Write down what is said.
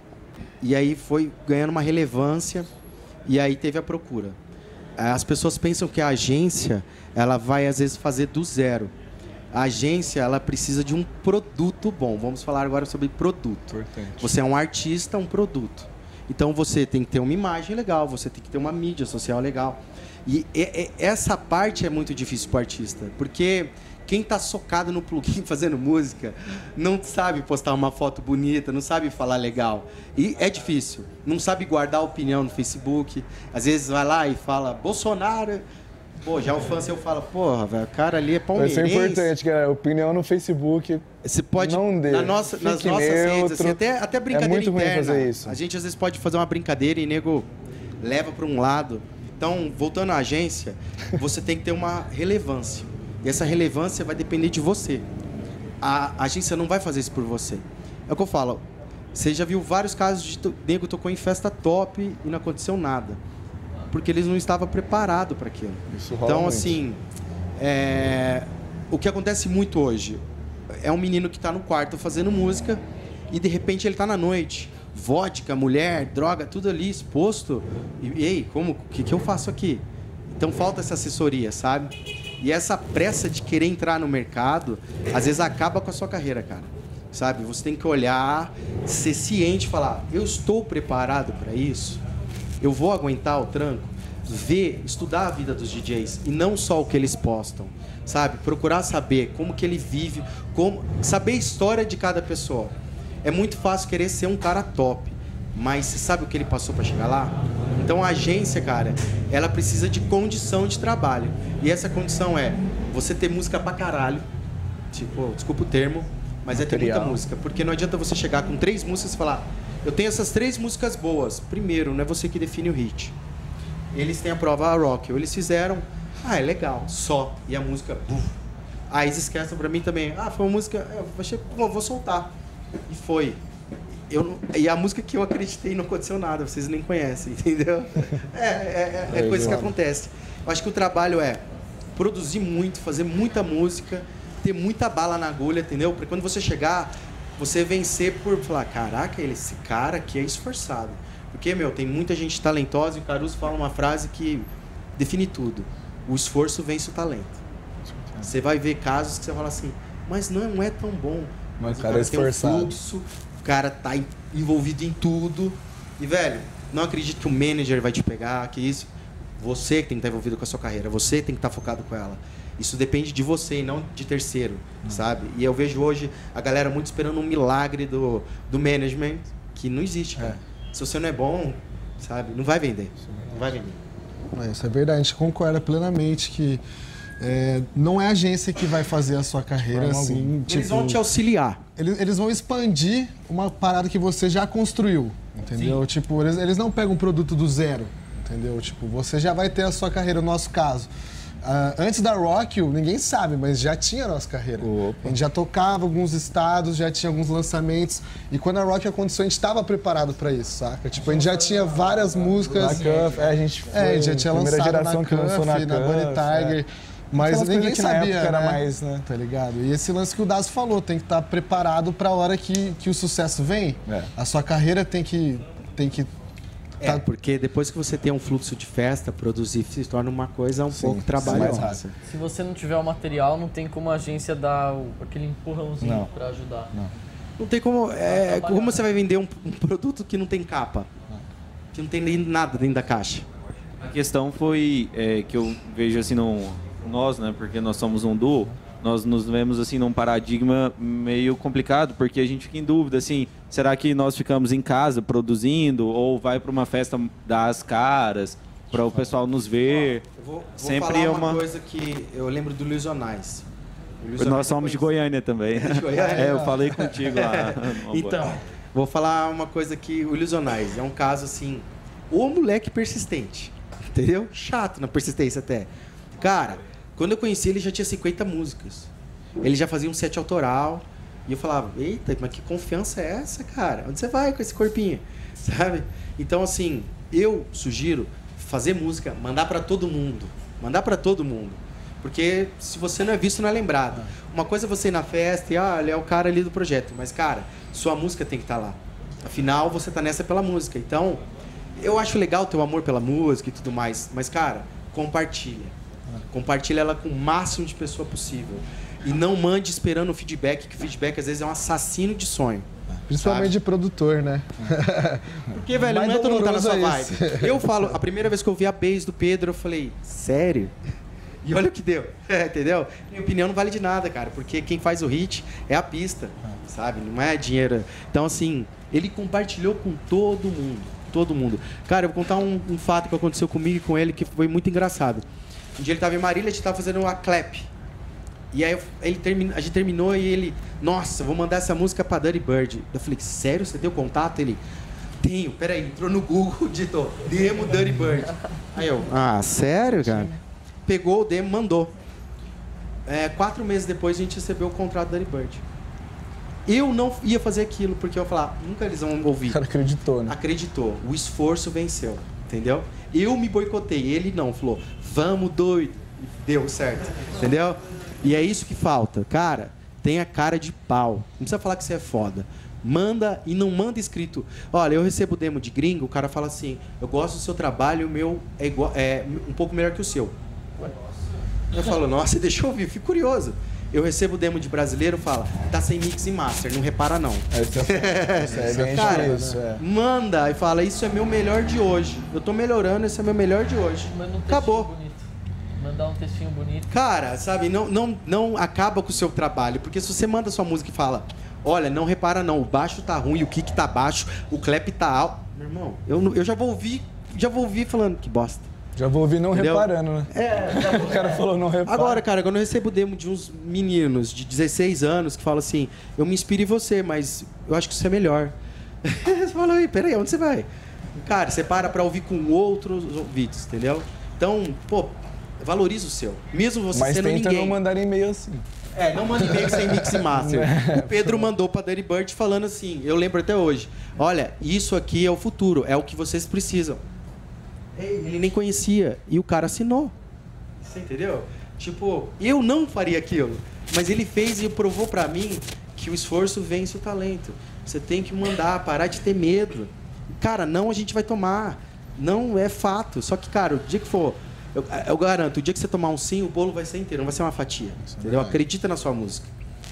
e aí foi ganhando uma relevância e aí teve a procura. As pessoas pensam que a agência ela vai às vezes fazer do zero. A agência ela precisa de um produto bom. Vamos falar agora sobre produto. Importante. Você é um artista, um produto. Então você tem que ter uma imagem legal, você tem que ter uma mídia social legal. E e- e- essa parte é muito difícil para o artista, porque quem está socado no plugin fazendo música não sabe postar uma foto bonita, não sabe falar legal. E é difícil. Não sabe guardar opinião no Facebook. Às vezes vai lá e fala Bolsonaro. Pô, já o fã seu fala, porra, velho, o cara ali é palmeirense. ser importante, cara. Opinião no Facebook. Você pode Não dê. na nossa, nas nossas redes, neutro. assim, até, até brincadeira É muito ruim interna. fazer isso. A gente às vezes pode fazer uma brincadeira e nego leva para um lado. Então, voltando à agência, você tem que ter uma relevância. E essa relevância vai depender de você. A agência não vai fazer isso por você. É o que eu falo. Você já viu vários casos de nego tocou em festa top e não aconteceu nada. Porque eles não estavam preparados para aquilo. Isso rola Então, muito. assim, é, o que acontece muito hoje é um menino que está no quarto fazendo música e de repente ele está na noite. Vodka, mulher, droga, tudo ali exposto. E, ei, como? O que, que eu faço aqui? Então falta essa assessoria, sabe? E essa pressa de querer entrar no mercado, às vezes acaba com a sua carreira, cara. Sabe? Você tem que olhar, ser ciente, falar: eu estou preparado para isso? Eu vou aguentar o tranco? Ver, estudar a vida dos DJs e não só o que eles postam, sabe? Procurar saber como que ele vive, como saber a história de cada pessoa. É muito fácil querer ser um cara top, mas você sabe o que ele passou para chegar lá? Então a agência, cara, ela precisa de condição de trabalho. E essa condição é você ter música pra caralho, tipo, desculpa o termo, mas é ter muita Material. música. Porque não adianta você chegar com três músicas e falar, eu tenho essas três músicas boas. Primeiro, não é você que define o hit. Eles têm a prova a Rock, eles fizeram, ah, é legal, só. E a música, buf. Aí eles esquecem pra mim também, ah, foi uma música, eu achei, pô, vou soltar. E foi. Eu e a música que eu acreditei não aconteceu nada, vocês nem conhecem, entendeu? É, é, é, é coisa que acontece. Eu acho que o trabalho é produzir muito, fazer muita música, ter muita bala na agulha, entendeu? Pra quando você chegar, você vencer por falar, caraca, ele- esse cara aqui é esforçado. Porque, meu, tem muita gente talentosa e o Caruso fala uma frase que define tudo. O esforço vence o talento. Você vai ver casos que você fala assim, mas não é tão bom. Mas o o cara é tem um esforçado. fluxo, o cara tá en- envolvido em tudo. E, velho, não acredito que o manager vai te pegar, que isso. Você que tem que estar envolvido com a sua carreira, você tem que estar focado com ela. Isso depende de você e não de terceiro, sabe? E eu vejo hoje a galera muito esperando um milagre do, do management, que não existe, cara. Se você não é bom, sabe? Não vai vender. Não vai vender. É, isso é verdade, a gente concorda plenamente que é, não é a agência que vai fazer a sua carreira Forma assim. Eles tipo, vão te auxiliar. eles, eles vão expandir uma parada que você já construiu, entendeu? Tipo, eles, eles não pegam um produto do zero, entendeu? Tipo, você já vai ter a sua carreira, no nosso caso. Ah, antes da Rock, ninguém sabe, mas já tinha a nossa carreira. Opa. A gente já tocava alguns estados, já tinha alguns lançamentos. E quando a Rock aconteceu, a gente estava preparado para isso, saca? Tipo, a gente já tinha várias músicas. Na Cuff, é, a gente foi É, a gente já tinha lançado geração na que na Cuff, na Cuff, Bunny Tiger. é. Mas ninguém na sabia, época era né? mais, né? Tá ligado? E esse lance que o Dazo falou, tem que estar preparado para a hora que, que o sucesso vem. É. A sua carreira tem que tem que É, porque depois que você tem um fluxo de festa, produzir se torna uma coisa um Sim, pouco mais trabalhosa. Se você não tiver o material, não tem como a agência dar aquele empurrãozinho Não. pra ajudar. Não tem como. É, como você vai vender um, um produto que não tem capa? Que não tem nem nada dentro da caixa. A questão foi é, que eu vejo assim, no, nós, né, porque nós somos um duo, nós nos vemos assim num paradigma meio complicado, porque a gente fica em dúvida assim, será que nós ficamos em casa produzindo ou vai para uma festa das caras para o pessoal nos ver? Eu vou, vou Sempre falar é uma... uma- coisa que eu lembro do Ilusionais. O Nós somos de Goiânia também. De Goiânia? É, eu falei contigo lá. Então, vou falar uma coisa que o Ilusionais é um caso assim, o moleque persistente, entendeu? Chato na persistência até. Cara, quando eu conheci ele já tinha 50 músicas. Ele já fazia um set autoral e eu falava: "Eita, mas que confiança é essa, cara? Onde você vai com esse corpinho?" Sabe? Então assim, eu sugiro fazer música, mandar pra todo mundo, mandar pra todo mundo. Porque se você não é visto, não é lembrado. Uma coisa é você ir na festa e, ah, ele é o cara ali do projeto. Mas, cara, sua música tem que estar lá. Afinal, você tá nessa pela música. Então, eu acho legal o amor pela música e tudo mais. Mas, cara, compartilha. Compartilha ela com o máximo de pessoa possível. E não mande esperando o feedback, que o feedback às vezes é um assassino de sonho. Principalmente sabe? de produtor, né? Porque, velho, Mais não é todo mundo tá na sua vibe. é esse. Eu falo, a primeira vez que eu vi a base do Pedro, eu falei, sério? E olha o que deu, É, entendeu? Minha opinião não vale de nada, cara, porque quem faz o hit é a pista, sabe? Não é dinheiro. Então, assim, ele compartilhou com todo mundo, todo mundo. Cara, eu vou contar um, um fato que aconteceu comigo e com ele que foi muito engraçado. Um dia ele tava em Marília, a gente tava fazendo uma clap. E aí ele termina, a gente terminou e ele, nossa, vou mandar essa música pra Dirty Bird. Eu falei, sério? Você deu contato? Ele, tenho, peraí, entrou no Google, digitou, demo Dirty Bird. Aí eu, ah, sério, cara? Pegou o demo, mandou. É, quatro meses depois a gente recebeu o contrato da Dirty Bird. Eu não ia fazer aquilo, porque eu ia falar, nunca eles vão ouvir. O cara acreditou, né? Acreditou. O esforço venceu. Entendeu? Eu me boicotei. Ele não. Falou, vamos doido. Deu certo. Entendeu? E é isso que falta. Cara, tenha cara de pau. Não precisa falar que você é foda. Manda e não manda escrito. Olha, eu recebo demo de gringo, o cara fala assim: eu gosto do seu trabalho, o meu é, igual, é um pouco melhor que o seu. Eu falo, nossa, deixa eu ouvir, fico curioso. Eu recebo demo de brasileiro, fala, tá sem mix e master, não repara não. Isso é, isso é bem Cara, difícil, é. manda e fala, isso é meu melhor de hoje. Eu tô melhorando, esse é meu melhor de hoje. Manda um textinho Acabou. bonito. Mandar um textinho bonito. Cara, sabe, não, não, não acaba com o seu trabalho, porque se você manda sua música e fala, olha, não repara não, o baixo tá ruim, o kick tá baixo, o clap tá alto. Meu irmão, eu, eu já vou ouvir, já vou ouvir falando que bosta. Já vou ouvir não Entendeu? reparando, né? É, O cara falou não repara. Agora, cara, quando eu recebo demo de uns meninos de 16 anos que falam assim, eu me inspiro em você, mas eu acho que isso é melhor. você fala, aí, peraí, onde você vai? Cara, você para pra ouvir com outros ouvidos, entendeu? Então, pô, valoriza o seu. Mesmo você Mas sendo tenta ninguém. não mandar e-mail assim. É, não manda e-mail sem mix e master. O Pedro mandou pra Dirty Bird falando assim, eu lembro até hoje. Olha, isso aqui é o futuro, é o que vocês precisam. Ele nem conhecia e o cara assinou. Você entendeu? Tipo, eu não faria aquilo, mas ele fez e provou pra mim que o esforço vence o talento. Você tem que mandar, parar de ter medo. Cara, não a gente vai tomar. Não é fato. Só que, cara, o dia que for. Eu, eu garanto, o dia que você tomar um sim, o bolo vai ser inteiro, não vai ser uma fatia. entendeu? Acredita na sua música.